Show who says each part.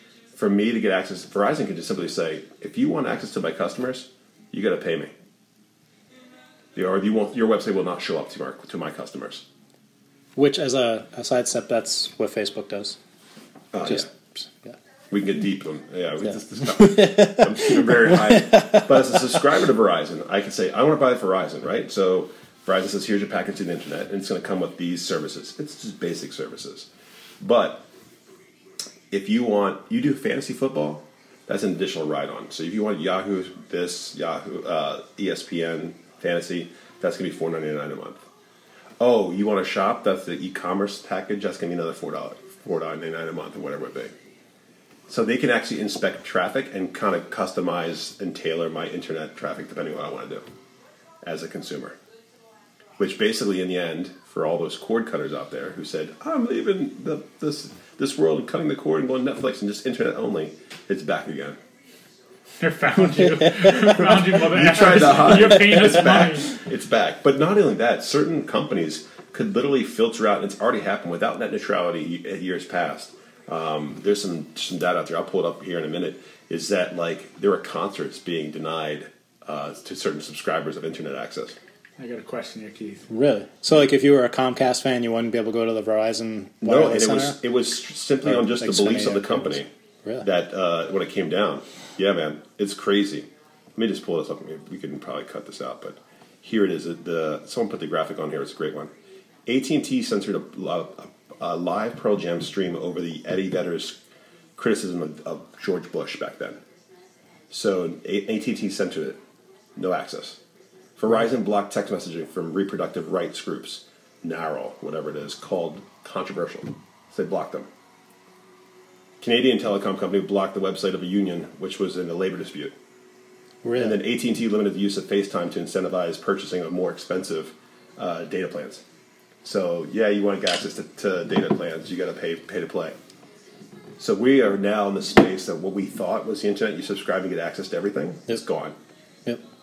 Speaker 1: For me to get access, Verizon can just simply say, if you want access to my customers, you got to pay me. Or you won't, your website will not show up to, our, to my customers.
Speaker 2: Which, as a, a side step, that's what Facebook does.
Speaker 1: Oh,
Speaker 2: Just, yeah.
Speaker 1: We can get deep. Um, yeah, we Just, just- I'm shooting very high. But as a subscriber to Verizon, I can say I want to buy Verizon, right? So Verizon says, "Here's your package to the internet, and it's going to come with these services. It's just basic services." But if you want, you do fantasy football. That's an additional ride-on. So if you want Yahoo, this Yahoo, uh, ESPN, fantasy, that's going to be $4.99 a month. Oh, you want to shop? That's the e-commerce package. That's going to be another four dollars, four dollars ninety nine a month, or whatever it be. So they can actually inspect traffic and kind of customize and tailor my internet traffic depending on what I want to do as a consumer. Which basically, in the end, for for all those cord cutters out there who said, "I'm leaving the, this this world, and cutting the cord, and going Netflix and just internet only." It's back again.
Speaker 3: They found you. found you, mother
Speaker 1: You tried to hide.
Speaker 3: You're paying us
Speaker 1: back.
Speaker 3: money.
Speaker 1: It's back. But not only that, certain companies could literally filter out, and it's already happened without net neutrality y- years past. Um, there's some some data out there. I'll pull it up here in a minute. Is that like there were concerts being denied uh, to certain subscribers of internet access?
Speaker 3: I got a question here, Keith.
Speaker 2: Really? So, like, if you were a Comcast fan, you wouldn't be able to go to the Verizon
Speaker 1: No,
Speaker 2: Wireless
Speaker 1: and it
Speaker 2: Center.
Speaker 1: was it was simply
Speaker 2: Oh,
Speaker 1: on just the
Speaker 2: Xfinity,
Speaker 1: beliefs of the
Speaker 2: yeah.
Speaker 1: company
Speaker 2: Really?
Speaker 1: that uh, when it came down. Yeah, man, it's crazy. Let me just pull this up. I mean, We can probably cut this out, but here it is. It- The someone put the graphic on here. It's a great one. AT and T censored a, a, a live Pearl Jam stream over the Eddie Vedder's criticism of, of George Bush back then. So AT and T censored it. No access. Verizon blocked text messaging from reproductive rights groups, NARAL, whatever it is, called controversial. So they blocked them. Canadian telecom company blocked the website of a union, which was in a labor dispute.
Speaker 2: really?
Speaker 1: And then AT&T limited the use of FaceTime to incentivize purchasing of more expensive uh, data plans. So yeah, you want to get access to, to data plans, you got to pay pay to play. So we are now in the space that what we thought was the internet, you subscribe and get access to everything, it's gone.
Speaker 2: yep.